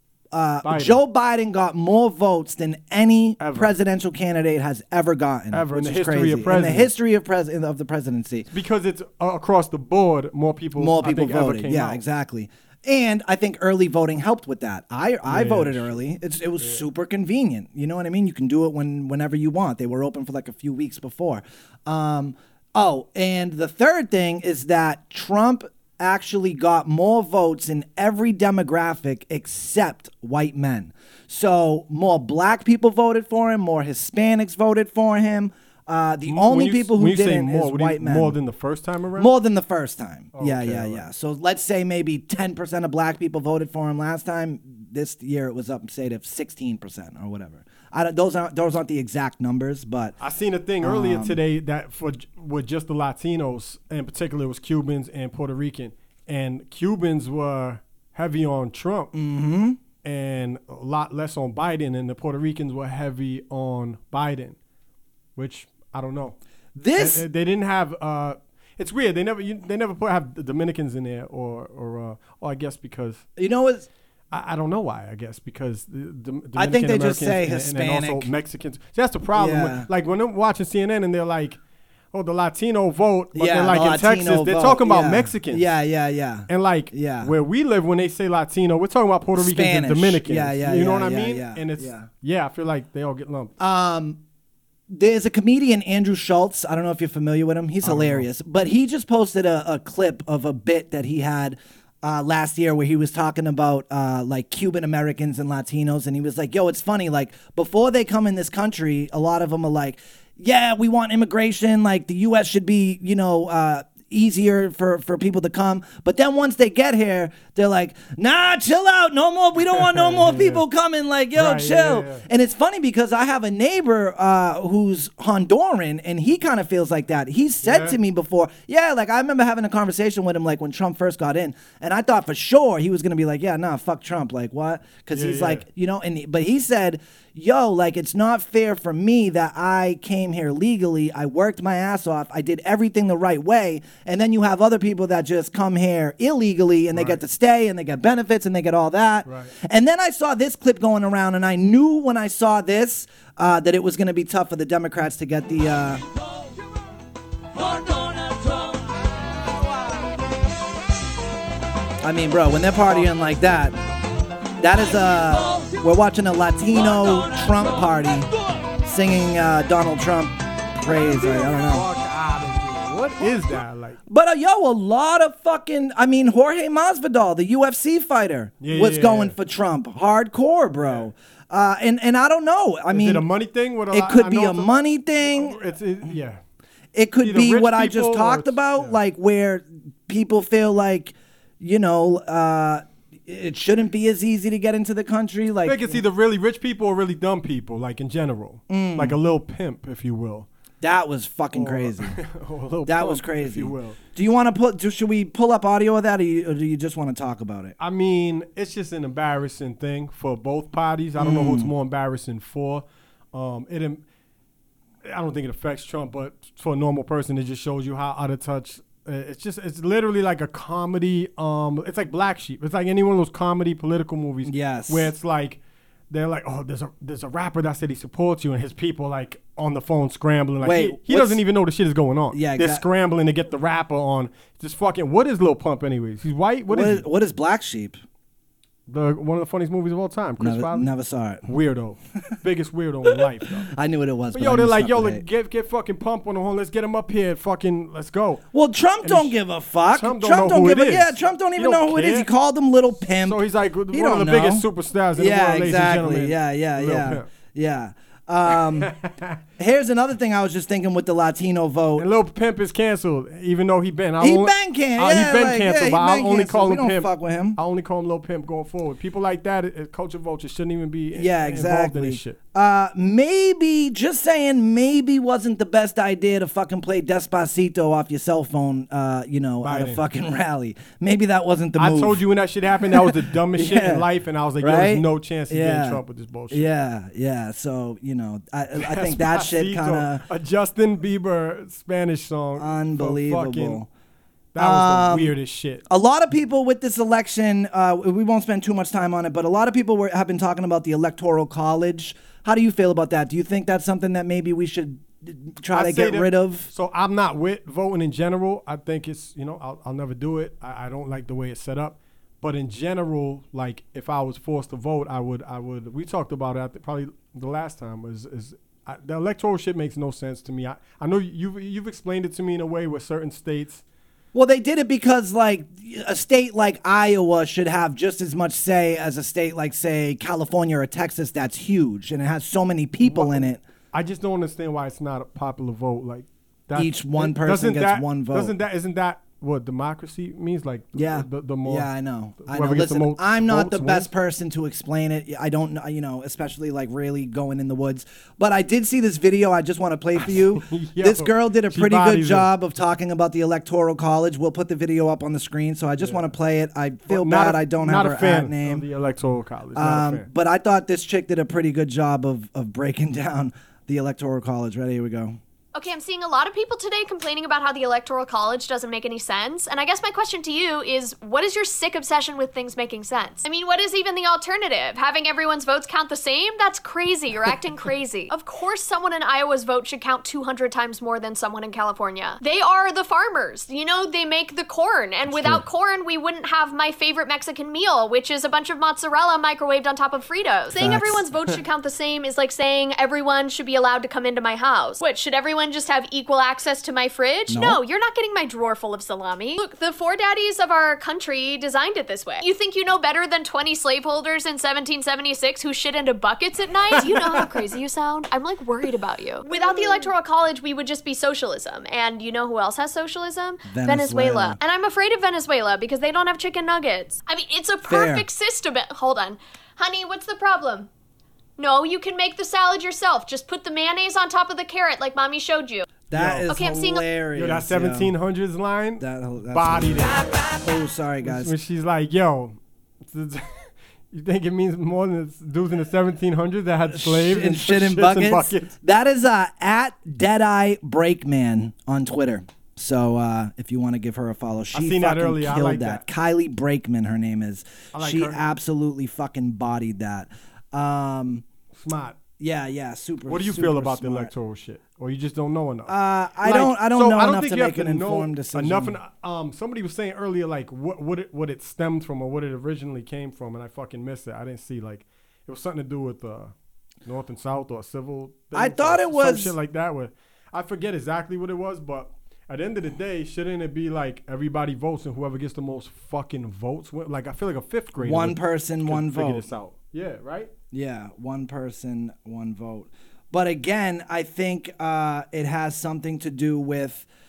uh, Biden. Joe Biden got more votes than any Ever. presidential candidate has ever gotten. Ever which in the is history of crazy. In presidents. the history of pres- of the presidency, Because it's uh, across the board, more people more I people think, ever voted. came Yeah, out. exactly. And I think early voting helped with that. I I voted early. It's it was super convenient. You know what I mean? You can do it when whenever you want. They were open for like a few weeks before. Um, oh, and the third thing is that Trump actually got more votes in every demographic except white men. So more black people voted for him. More Hispanics voted for him. Uh, the only When you- people who when you say didn't more, is what do you- white men. More than the first time around. More than the first time. yeah, Okay, yeah, all right. yeah. So let's say maybe 10% of black people voted for him last time. This year it was up, say, to 16% or whatever. I don't, those, aren't, those aren't the exact numbers, but I seen a thing earlier today that for j- with just the Latinos, in particular, it was Cubans and Puerto Rican, and Cubans were heavy on Trump, and a lot less on Biden, and the Puerto Ricans were heavy on Biden, which I don't know. This- they, they didn't have. Uh, it's weird. They never you, they never put have the Dominicans in there, or or uh, or I guess because. you know what? I, I don't know why. I guess because the, the I think they just Dominican-Americans say and- and, then Hispanic. also Mexicans. That's the problem. with- Yeah. like when I'm watching CNN and they're like, "Oh, the Latino vote," but yeah, they're the like in Latino Texas, they're vote. talking about Yeah. Mexicans. Yeah, yeah, yeah. And like Yeah. where we live, when they say Latino, we're talking about Puerto Ricans Spanish. and Dominicans. Yeah, yeah, You know yeah, what yeah, I mean? yeah, and it's yeah. Uh, yeah. I feel like they all get lumped. there's a comedian Andrew Schultz. I don't know if you're familiar with him. He's hilarious, but he just posted a, a clip of a bit that he had uh, last year where he was talking about uh, like Cuban Americans and Latinos, and he was like, "Yo, it's funny. Like before they come in this country, a lot of them are like." Yeah, we want immigration. Like the U.S. should be, you know, uh, easier for for people to come. But then once they get here, they're like, "Nah, chill out. No more. We don't want no more people coming. Like, yo, Right, chill." yeah, yeah. And it's funny because I have a neighbor uh, who's Honduran, and he kind of feels like that. He said Yeah. to me before, "Yeah, like I remember having a conversation with him, like when Trump first got in, and I thought for sure he was gonna be like, yeah, nah, fuck Trump, like what? Because Yeah, he's yeah. like, you know, and he- but he said, yo, like it's not fair for me that I came here legally, I worked my ass off, I did everything the right way, and then you have other people that just come here illegally and they get Right. to stay and they get benefits and they get all that. Right. And then I saw this clip going around, and I knew when I saw this uh, that it was going to be tough for the Democrats to get the. Uh, I mean, bro, when they're partying like that, that is a. We're watching a Latino Trump party singing uh, Donald Trump praise. Like, I don't know. Fuck outta here. What is that like? But uh, yo, a lot of fucking. I mean, Jorge Masvidal, the UFC fighter, Yeah, was yeah, yeah, going yeah. for Trump hardcore, bro. Uh, and and I don't know. I Is mean, it a money thing? What a it lot- could I be know a it's money thing. It's it, yeah. It could either be rich what I just people or talked it's- about, yeah. like where people feel like, you know, uh, it shouldn't be as easy to get into the country. Like, Mm. I think it's either really rich people or really dumb people, like in general, like a little pimp, if you will. that was fucking crazy. or a little That was punk, crazy. Oh. if you will. Do you want to put? do- Should we pull up audio of that, or, you, or do you just want to talk about it? I mean, it's just an embarrassing thing for both parties. I don't know who Mm. it's more embarrassing for. Um, it, em- I don't think it affects Trump, but for a normal person, it just shows you how out of touch. uh, It's just, it's literally like a comedy. Um, it's like Black Sheep. It's like any one of those comedy political movies. Yes. where it's like they're like, oh, there's a there's a rapper that said he supports you, and his people like on the phone scrambling. Like Wait, he- he, what's- doesn't even know the shit is going on. Yeah, they're exact- scrambling to get the rapper on. Just fucking, what is Lil Pump anyways? He's white. What what is is, he? what is black sheep? The one of the funniest movies of all time. Chris Never, Farley. never saw it. Weirdo, biggest weirdo in life. Though. I knew what it was. But But yo, I they're knew like, yo, something like, that- get get fucking pump on the horn. Let's get him up here. Fucking, let's go. Well, Trump don't sh- give a fuck. Trump Trump don't, don't know who give a it is. yeah. Trump don't He even don't know who it is. care. He called him little pimp. So he's like He one of don't the biggest know. superstars in yeah, the world, ladies exactly. and gentlemen. Yeah, yeah, Lil yeah, Pimp. yeah. Um, here's another thing I was just thinking with the Latino vote. And Lil Pimp is canceled, even though he been. I He only- been can- I- yeah, he been like, canceled, yeah, he but been I'll only canceled. call We him don't Pimp. fuck with him. I only call him Lil Pimp going forward. People like that, uh, culture vultures, shouldn't even be. in- Yeah, Involved in exactly. this shit. Uh, maybe just saying maybe wasn't the best idea to fucking play Despacito off your cell phone. Uh, you know, at Biden. a fucking rally. Maybe that wasn't the I move. told you when that shit happened, that was the dumbest shit Yeah. in life, and I was like, yo, Right? there's no chance of Yeah. getting Trump with this bullshit. Yeah, yeah. So you know, I, I think that shit Despacito, kind of a Justin Bieber Spanish song. for unbelievable. fucking- that was Um, the weirdest shit. a lot of people with this election, uh, we won't spend too much time on it, but a lot of people were, have been talking about the electoral college. How do you feel about that? Do you think that's something that maybe we should try I to say get that- rid of? So I'm not with voting in general. I think it's you know I'll, I'll never do it. I, I don't like the way it's set up. But in general, like if I was forced to vote, I would I would. We talked about it I think, probably the last time was is. I, the electoral shit makes no sense to me. I, I know you've you've explained it to me in a way where certain states Well, they did it because like a state like Iowa should have just as much say as a state like say California or Texas that's huge and it has so many people in it. I just don't understand why it's not a popular vote. Like that, Each one person doesn't gets that- one vote. Doesn't that isn't that what democracy means? Like Yeah. the, the more Yeah, I know. I know. whoever gets the Listen, mo- I'm not votes the best wins. person to explain it. I don't know, you know, especially like really going in the woods. But I did see this video I just want to play for you. Yo, this girl did a she pretty good bodies it. job of talking about the electoral college. We'll put the video up on the screen, so I just want to play it. I feel Not bad a- I don't have not a her fan ad Of name. the electoral college. not a Um, fan. but I thought this chick did a pretty good job of of breaking down the electoral college. Ready? Here we go. Okay, I'm seeing a lot of people today complaining about how the Electoral College doesn't make any sense. And I guess my question to you is what is your sick obsession with things making sense? I mean, what is even the alternative? Having everyone's votes count the same? That's crazy. You're acting crazy. Of course, someone in Iowa's vote should count 200 times more than someone in California. They are the farmers. You know, they make the corn. And without corn, we wouldn't have my favorite Mexican meal, which is a bunch of mozzarella microwaved on top of Fritos. Saying Facts. everyone's vote should count the same is like saying everyone should be allowed to come into my house. What, should everyone just have equal access to my fridge? No. No, you're not getting my drawer full of salami. Look, the foredaddies of our country designed it this way. You think you know better than 20 slaveholders in 1776 who shit into buckets at night? Do you know how crazy you sound? I'm like worried about you. Without the Electoral College, we would just be socialism. And you know who else has socialism? Venezuela. And I'm afraid of Venezuela because they don't have chicken nuggets. I mean, it's a Fair. perfect system. Hold on. Honey, what's the problem? No, you can make the salad yourself. Just put the mayonnaise on top of the carrot like mommy showed you. That is Okay, I'm seeing a- hilarious. Yo, that yo. 1700s line That- that's- bodied it. Oh, sorry guys. When she's like, yo, you think it means more than the dudes in the 1700s that had slaves and shit in buckets. That is uh, at Deadeye Breakman on Twitter. So uh, if you want to give her a follow, she seen that fucking earlier. I killed like that. that. Kylie Breakman, her name is. like she her. absolutely fucking bodied that. Um, Smart. yeah, yeah, super. What do you super feel about the smart. electoral shit? Or you just don't know enough? Uh, I Like, don't. I don't so know I don't enough think to you have make an know informed decision. Enough. and, um, somebody was saying earlier, like what what it what it stemmed from or what it originally came from, and I fucking missed it. I didn't see like it was something to do with uh, North and South or civil. I things thought or it some was- shit like that. Where I forget exactly what it was, but at the end of the day, shouldn't it be like everybody votes and whoever gets the most fucking votes? win? Like I feel like a fifth grader. One would- person, could one figure vote. This out. Yeah. Right. Yeah, one person, one vote. But again, I think uh, it has something to do with